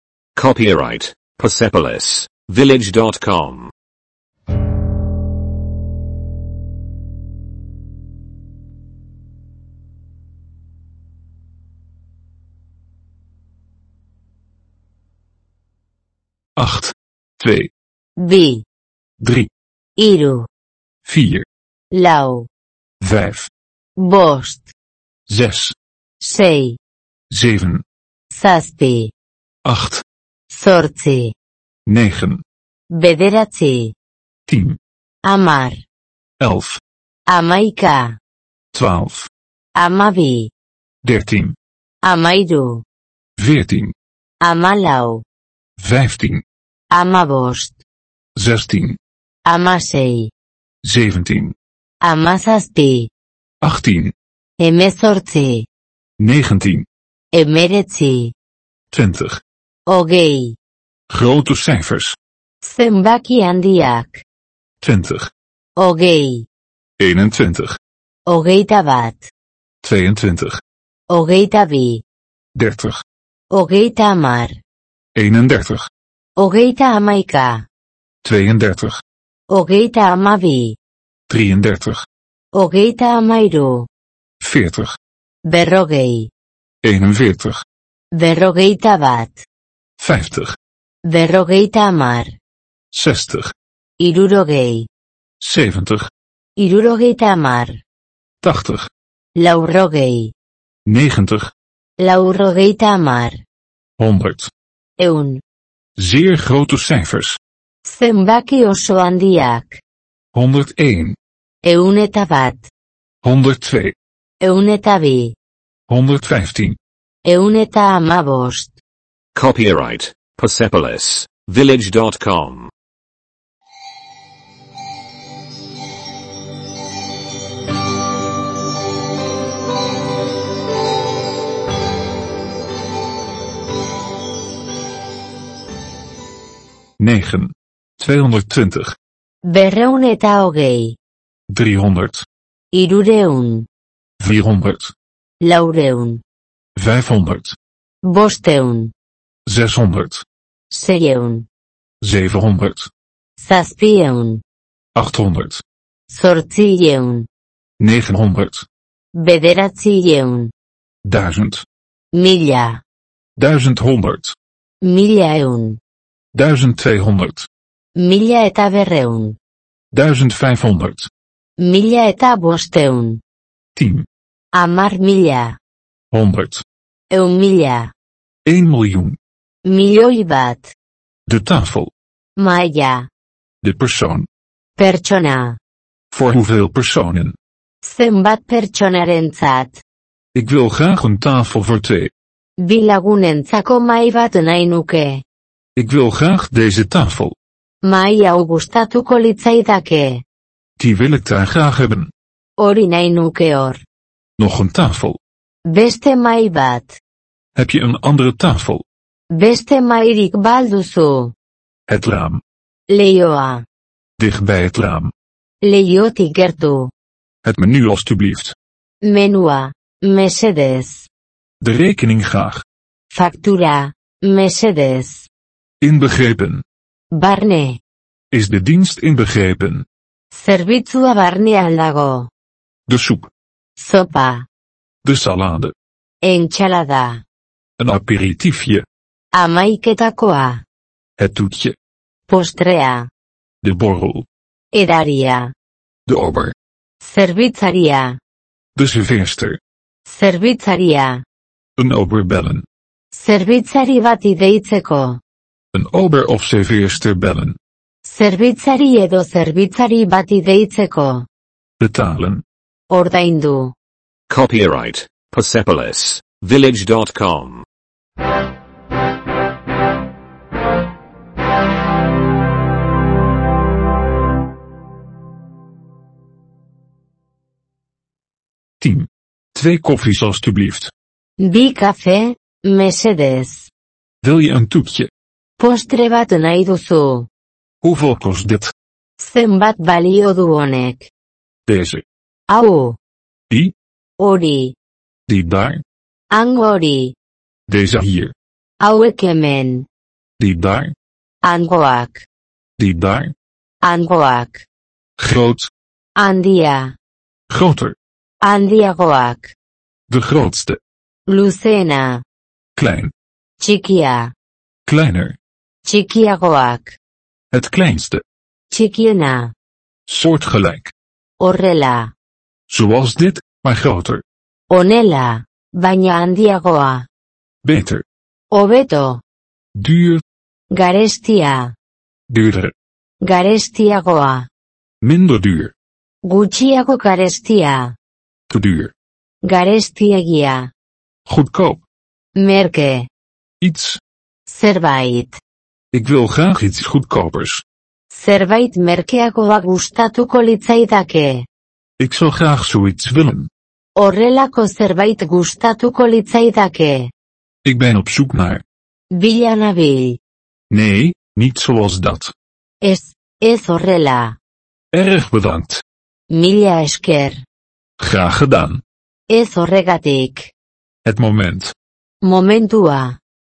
Copyright Persepolis Village.com. acht, twee, Bi. drie, Iru. vier, Lau. vijf, Bost. zes, Sei. zeven, Zazpi. acht, Zortzi. negen, Bederatzi. tien, Amar. elf, Amaika. twaalf, Amabi. dertien, Amairu. veertien, Amalau. vijftien, Amabost. zestien, Amasei. zeventien, Amazazpi. achttien, Hemezortzi. negentien, Hemeretzi. twintig, Hogei. grote cijfers, Zenbaki handiak. twintig, Hogei. eenentwintig, Hogeita bat. tweeëntwintig, Hogeita bi. dertig, Hogeita amar. eenendertig, Hogeita amaika. tweeëndertig, Hogeita amabi. drieëndertig, Hogeita amairu. veertig, Berrogei. eenenveertig, Berrogeita bat. vijftig, Berrogeita amar. zestig, Irurogei. zeventig, Irurogeita amar. tachtig, Laurrogei. negentig, Laurrogeita amar. honderd. Eun. Zeer grote cijfers. Zenbaki oso handiak. 101, Eun eta bat. 102, Eun eta bi. 115, Eun eta amabost. Copyright Persepolis Village.com. 9. 220. berreun eta hogei, 300. irureun, 400. laureun, 500. bosteun, 600. seieun, 700. zazpieun, 800. zortzieun, 900. bederatzieun, 1000. mila, 1100. mila eun, 1200. mila eta berreun, 1500. mila eta bosteun, 10. amar mila, 100. eun mila, 1 miljoen. milioi bat, De tafel. maila, De persoon. pertsona, Voor hoeveel personen? zenbat pertsonarentzat, Ik wil graag een tafel voor twee. bi lagunentzako mai bat nahi nuke, Ik wil graag deze tafel. mai hau gustatuko litzaidake, Die wil ik daar graag hebben. hori nahi nuke hor, Nog een tafel. beste mai bat, Heb je een andere tafel? beste mairik balduzu, Het raam. leioa, Dicht bij het raam. leiotik gertu, Het menu alstublieft. menua, mesedez, De rekening graag. faktura, mesedez, Inbegrepen. barne, Is de dienst inbegrepen? zerbitzua barnean dago, De soep. zopa, De salade. entxalada, Een aperitiefje. amaiketakoa, Het toetje. postrea, De borrel. edaria, De ober. zerbitzaria, De serveerster. zerbitzaria, Een ober bellen. zerbitzari bat ideitzeko, Een ober of serveerster bellen. zerbitzari edo zerbitzari bat ideitzeko, Betalen. ordaindu. Copyright Persepolis Village.com. Tien. Twee koffies alstublieft. Bi kafe, mesedez. Wil je een toetje? Postre bat nahi duzu. Hoeveel kost dit? Zenbat balio du honek. Deze. Hau, Die? hori, Die daar. hango hori, Deze hier. hauek hemen, Die daar. hangoak, Die daar. hangoak, Groot. handia, Groter. handiagoak, De grootste. luzeena, Klein. txikia, Kleiner. txikiagoak, Het kleinste. txikiena, Soortgelijk. horrela, Zoals dit, maar groter. onela, baina handiagoa, Beter. hobeto, Duur. garestia, Duurder. garestiagoa, Minder duur. gutxiago garestia, Te duur. garestiegia, Goedkoop. merke, Iets. zerbait, Ik wil graag iets goedkopers. zerbait merkeagoa gustatuko litzaidake, Ik zou graag zoiets willen. horrelako zerbait gustatuko litzaidake, Ik ben op zoek naar. bila nabil, Nee, niet zoals dat. ez, ez horrela, Erg bedankt. mila esker, Graag gedaan. ez horregatik, Het moment. momentua,